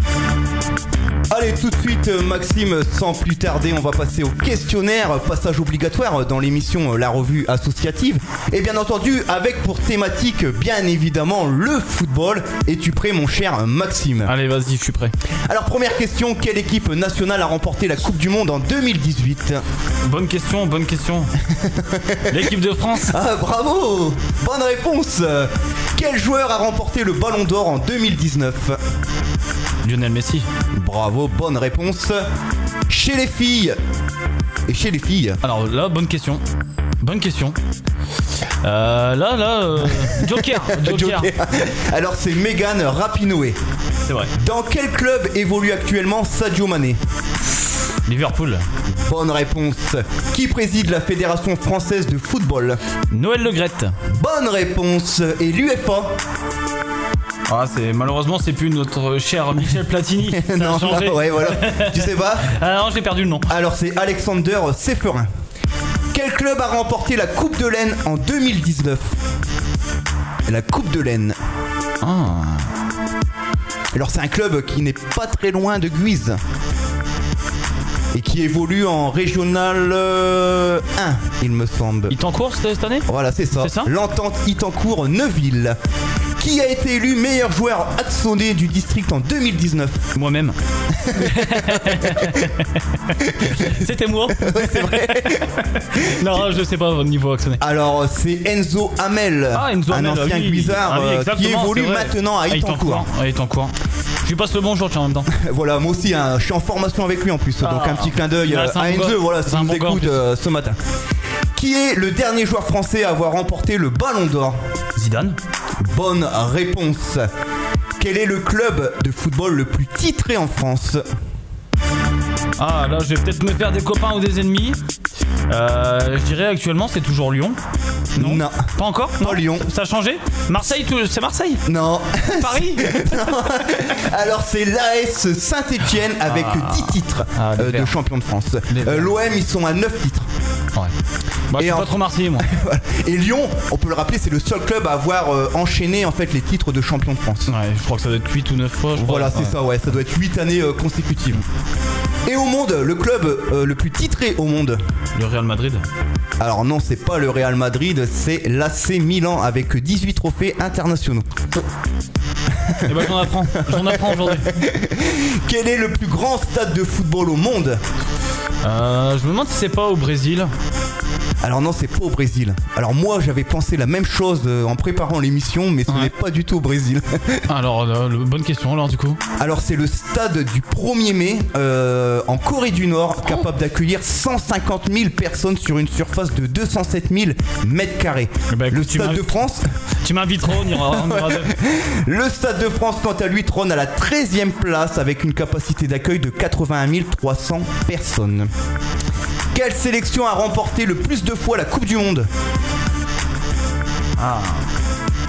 Allez, tout de suite, euh, Maxime, sans plus tarder, on va passer au questionnaire, passage obligatoire dans l'émission euh, La Revue Associative. Et bien entendu, avec pour thématique, bien évidemment, le football. Es-tu prêt, mon cher Maxime Allez, vas-y, je suis prêt. Alors, première question, quelle équipe nationale a remporté la Coupe du Monde en 2018 Bonne question, bonne question. l'équipe de France Ah, bravo Bonne réponse Quel joueur a remporté le Ballon d'Or en 2019 Lionel Messi. Bravo, bonne réponse. Chez les filles. Et chez les filles. Alors là, bonne question. Bonne question. Euh, là, là, euh, Joker, Joker. Joker. Alors c'est Megan Rapinoe. C'est vrai. Dans quel club évolue actuellement Sadio Mané Liverpool. Bonne réponse. Qui préside la Fédération française de football Noël Legrette. Bonne réponse. Et l'UFA ah, c'est malheureusement c'est plus notre cher Michel Platini. Ça a non, changé. ouais, voilà. tu sais pas Ah non, j'ai perdu le nom. Alors c'est Alexander Seferin. Quel club a remporté la Coupe de laine en 2019 La Coupe de laine. Ah. Alors c'est un club qui n'est pas très loin de Guise et qui évolue en régional euh, 1, il me semble. Il t'en course euh, cette année Voilà, c'est ça. C'est ça L'entente Itancourt Neuville. Qui a été élu meilleur joueur actionné du district en 2019 Moi-même. C'était moi. C'est vrai. Non, je sais pas votre niveau actionné. Alors, c'est Enzo Hamel, Ah, Enzo un Hamel, ancien oui. Guisard Ah oui, euh, qui exactement, évolue c'est vrai. maintenant à Ah, il t'en Itancourt. court. Ah, il t'en court. Je lui passe le bonjour, tiens, en même temps. Voilà, moi aussi, hein, je suis en formation avec lui en plus. Ah. donc un petit clin d'œil Ah, euh, c'est un à bon Enzo, gars. voilà, C'est si un vous bon gars, en écoute plus. euh, ce matin. Qui est le dernier joueur français à avoir remporté le Ballon d'Or Zidane. Bonne réponse. Quel est le club de football le plus titré en France Ah, là, je vais peut-être me faire des copains ou des ennemis. Euh, je dirais actuellement, c'est toujours Lyon. Non. Pas encore Non. Lyon. Ça a changé Marseille, tout- c'est Marseille Non. Paris Alors c'est l'AS Saint-Étienne avec Ah. 10 titres Ah, les euh, de Verts. champion de France. Les Verts. Euh, L'OM ils sont à 9 titres. Ouais. Moi, Bah, je Et suis en- pas trop marseillais, moi. Voilà. Et Lyon, on peut le rappeler, c'est le seul club à avoir euh, enchaîné en fait les titres de champion de France. Ouais, je crois que ça doit être 8 ou 9 fois. je crois. Voilà, c'est Ouais. ça, ouais, ça doit être 8 années euh, consécutives. Et au monde, le club euh, le plus titré au monde. Le Real Madrid. Alors non, c'est pas le Real Madrid, c'est l'AC Milan avec 18 trophées internationaux. Et bah j'en apprends, j'en apprends aujourd'hui. Quel est le plus grand stade de football au monde Euh, je me demande si c'est pas au Brésil. Alors non, c'est pas au Brésil. Alors moi, j'avais pensé la même chose euh, en préparant l'émission, mais ce Ouais. n'est pas du tout au Brésil. Alors, euh, le- bonne question alors du coup. Alors c'est le stade du 1er mai euh, en Corée du Nord, capable d'accueillir 150 000 personnes sur une surface de 207 000 mètres carrés. Eh ben, écoute, le tu stade m'as- de France, Tu m'inviteras, on ira, on ira deux. le stade de France quant à lui trône à la 13e place avec une capacité d'accueil de 81 300 personnes. Quelle sélection a remporté le plus de fois la Coupe du Monde Ah.